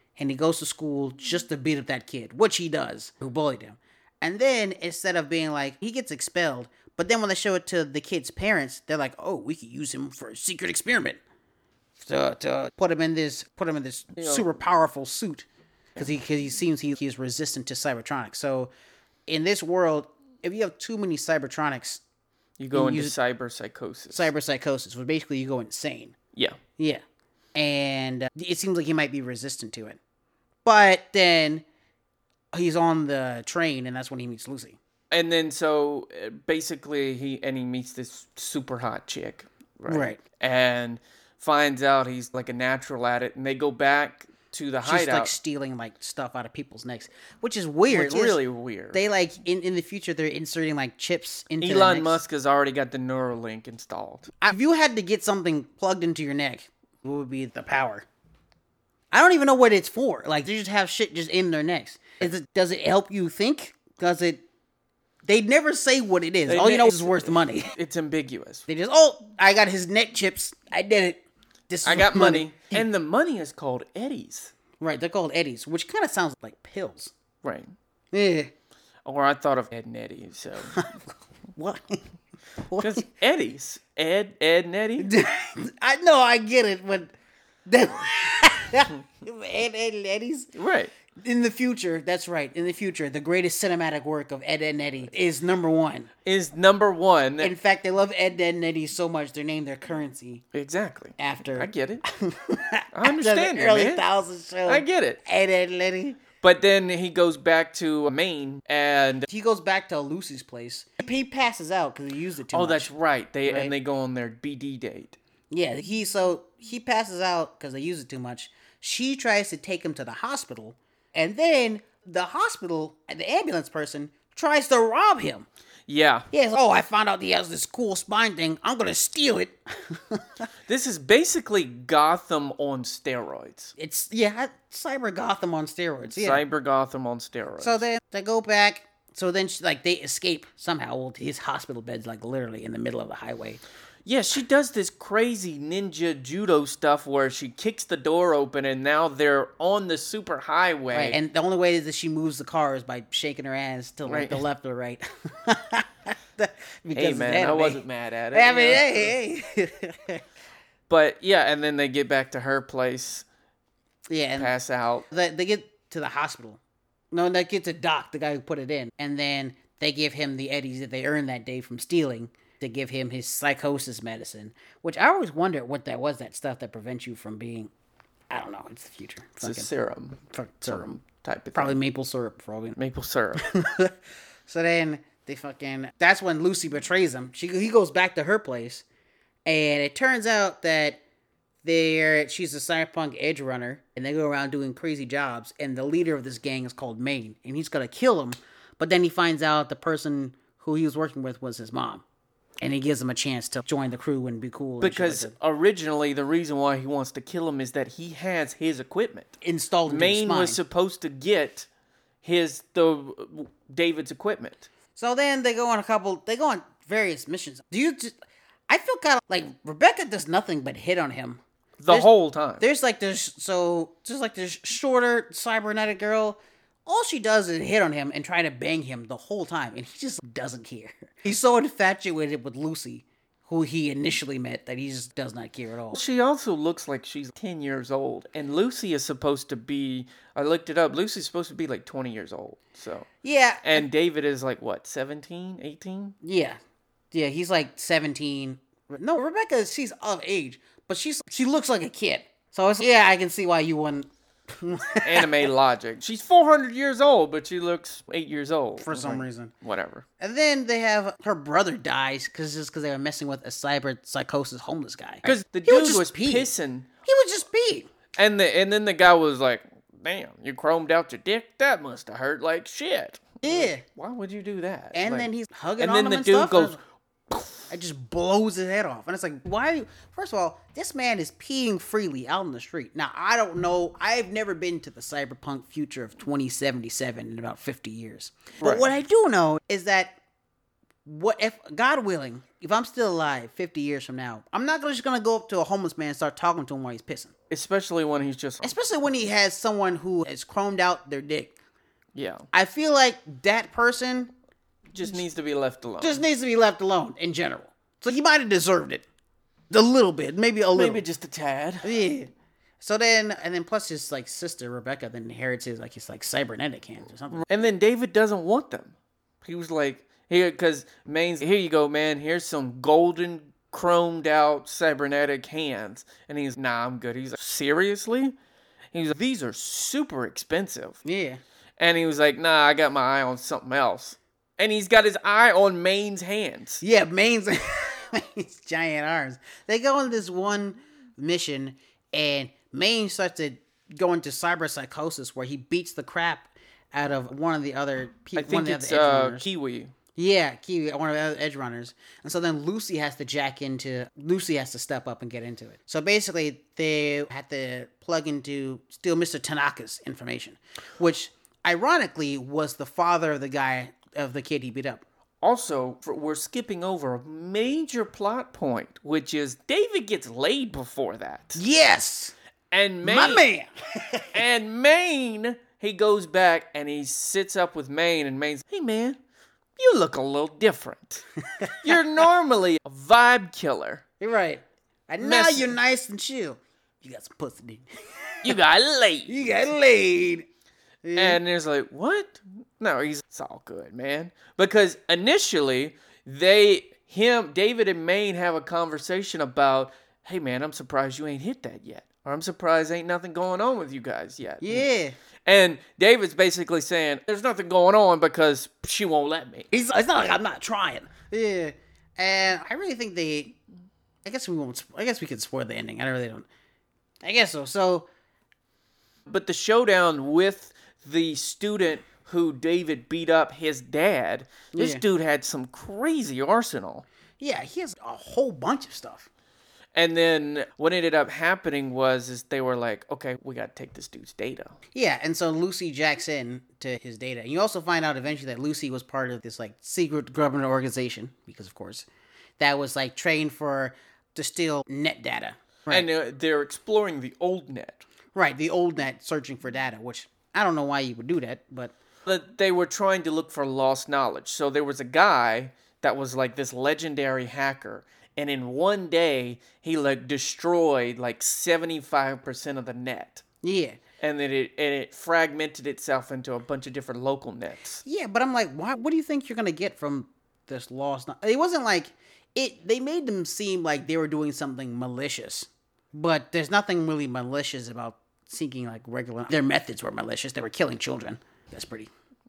and he goes to school just to beat up that kid, which he does, who bullied him. And then instead of being like, he gets expelled, but then when they show it to the kid's parents, they're like, oh, we could use him for a secret experiment. To, to put him in this, put him in this super powerful suit, because he, cause he seems he, he is resistant to Cybertronics. So, in this world, if you have too many Cybertronics, You go into use- cyber psychosis. cyber psychosis, where basically you go insane. yeah. Yeah. And uh, it seems like he might be resistant to it. But then he's on the train, and that's when he meets Lucy. And then so uh, basically he and he meets this super hot chick, right? Right. And finds out he's like a natural at it and they go back to the She's like hideout. stealing like stuff out of people's necks, which is weird. it's It's- really weird. They like in, in the future they're inserting like chips into their Elon necks. Musk has already got the Neuralink installed. I- If you had to get something plugged into your neck, what would be the power? I don't even know what it's for. Like they just have shit just in their necks. Is it, does it help you think? Does it? They never say what it is. All you ne- know is it's worth money. It's ambiguous. They just oh, I got his neck chips. I did it. This is I got my money. And the money is called Eddie's. Right, they're called eddies, which kind of sounds like pills. Right. Yeah. Or I thought of Ed and Eddie, so What? What? because Eddie's Ed Ed and Eddie. I know I get it, but that Ed, Ed, and Eddies Right. in the future. That's right. In the future, the greatest cinematic work of Ed, Ed and Eddie is number one. Is number one In fact, they love Ed, Ed and Eddie so much they named their currency exactly. after. I get it. after understand the you, early man. thousand show. I get it. Ed, Ed and Eddie. But then he goes back to Maine and He goes back to Lucy's place. He passes out because he used it too oh, much. that's right. They Right. and they go on their BD date. Yeah, he so he passes out because they use it too much. She tries to take him to the hospital, and then the hospital, the ambulance person tries to rob him. Yeah, Yeah, it's, oh, I found out he has this cool spine thing. I'm gonna steal it. this is basically Gotham on steroids. It's yeah, cyber Gotham on steroids. Yeah. Cyber Gotham on steroids. so then they go back. So then, she, like, they escape somehow. Well, his hospital bed's like literally in the middle of the highway. yeah, she does this crazy ninja judo stuff where she kicks the door open and now they're on the super highway. Right, and the only way that she moves the car is by shaking her ass to like Right. the left or right. because hey of man, I anime. wasn't mad at it. I mean, you know? hey, hey. But yeah, and then they get back to her place, yeah, and pass out. they, they get to the hospital. No, they get to Doc, the guy who put it in, and then they give him the eddies that they earned that day from stealing to give him his psychosis medicine, which I always wondered what that was. That stuff that prevents you from being, I don't know. It's the future. It's It's a serum, fuck, syrup. type of Probably thing. maple syrup. Probably. Maple syrup. So then they fucking. That's when Lucy betrays him. She he goes back to her place, and it turns out that there she's a cyberpunk edge runner, and they go around doing crazy jobs. And the leader of this gang is called Maine, and he's gonna kill him. But then he finds out the person who he was working with was his mom, and he gives him a chance to join the crew and be cool. and shit like because that. originally the reason why he wants to kill him is that he has his equipment. installed into his Maine was spine. supposed to get his the David's equipment. So then they go on a couple. They go on various missions. Do you just? I feel kind of like Rebecca does nothing but hit on him. The whole time. There's like this. So just like this shorter cybernetic girl. All she does is hit on him and try to bang him the whole time, and he just doesn't care. He's so infatuated with Lucy, who he initially met, that he just does not care at all. She also looks like she's 10 years old and Lucy is supposed to be I looked it up. Lucy's supposed to be like 20 years old. So Yeah, and David is like what, 17, 18? yeah, yeah. He's like seventeen. No, Rebecca, she's of age, but she's she looks like a kid. So it's, yeah, I can see why you wouldn't Anime logic. She's 400 years old, but she looks 8 years old. for some reason. Whatever. And then they have her brother dies because just because they were messing with a cyber psychosis homeless guy. Cuz the He dude just was pee. pissing He would just pee. And the and then the guy was like, damn, you chromed out your dick. That must have hurt like shit. Yeah. Why would you do that? And Like- then he's hugging and on then him the and dude stuff. goes, It just blows his head off. And it's like, why are you first of all, this man is peeing freely out in the street. Now I don't know. I've never been to the cyberpunk future of twenty seventy seven in about fifty years. But Right. what I do know is that what if God willing, if I'm still alive fifty years from now, I'm not gonna just gonna go up to a homeless man and start talking to him while he's pissing. especially when he's just, Especially when he has someone who has chromed out their dick. yeah, I feel like that person just needs to be left alone. just needs to be left alone in general. So he might have deserved it, a little bit, maybe a little. Maybe just a tad. yeah. So then, and then plus his like sister Rebecca then inherits his like his like cybernetic hands or something. And then David doesn't want them. He was like, here, because Maine's, here you go, man. Here's some golden, chromed out cybernetic hands. And he's, nah, I'm good. He's like, seriously? He's like, these are super expensive. Yeah. And he was like, nah, I got my eye on something else. And he's got his eye on Maine's hands. Yeah, Maine's, Maine's giant arms. They go on this one mission, and Maine starts to go into cyber psychosis where he beats the crap out of one of the other I people. one think of the it's other edge uh, runners. Kiwi. Yeah, Kiwi, one of the other edge runners. And so then Lucy has to jack into Lucy has to step up and get into it. So basically they had to plug into steal Mr. Tanaka's information, which ironically was the father of the guy of the kid he beat up. Also, for, we're skipping over a major plot point, which is David gets laid before that. Yes. And Maine, My man. And Maine, he goes back and he sits up with Maine, and Maine's, hey man, you look a little different. You're normally a vibe killer. you're right. And now Messy. you're nice and chill. You got some pussy. dude. You got late. You got laid. And there's like, what? No, he's it's all good, man. Because initially they him David and Maine have a conversation about, hey man, I'm surprised you ain't hit that yet. Or I'm surprised ain't nothing going on with you guys yet. Yeah. And David's basically saying, There's nothing going on because she won't let me. It's, it's not like I'm not trying. Yeah, and I really think they. I guess we won't. sp- I guess we could spoil the ending. I really don't. I guess so. So But the showdown with the student who David beat up his dad, this Yeah. dude had some crazy arsenal. yeah, he has a whole bunch of stuff. And then what ended up happening was is they were like, okay, we got to take this dude's data. Yeah, and so Lucy jacks in to his data. And you also find out eventually that Lucy was part of this like secret government organization because of course, that was like trained for to steal net data. Right. And uh, they're exploring the old net. right, the old net searching for data, which I don't know why you would do that, but But they were trying to look for lost knowledge. So there was a guy that was like this legendary hacker. And in one day, he like destroyed like 75% of the net. yeah. and then it and it fragmented itself into a bunch of different local nets. Yeah, but I'm like, why? What do you think you're gonna get from this lost? no- It wasn't like it. They made them seem like they were doing something malicious, but there's nothing really malicious about seeking like regular. Their methods were malicious. They were killing children. That's pretty.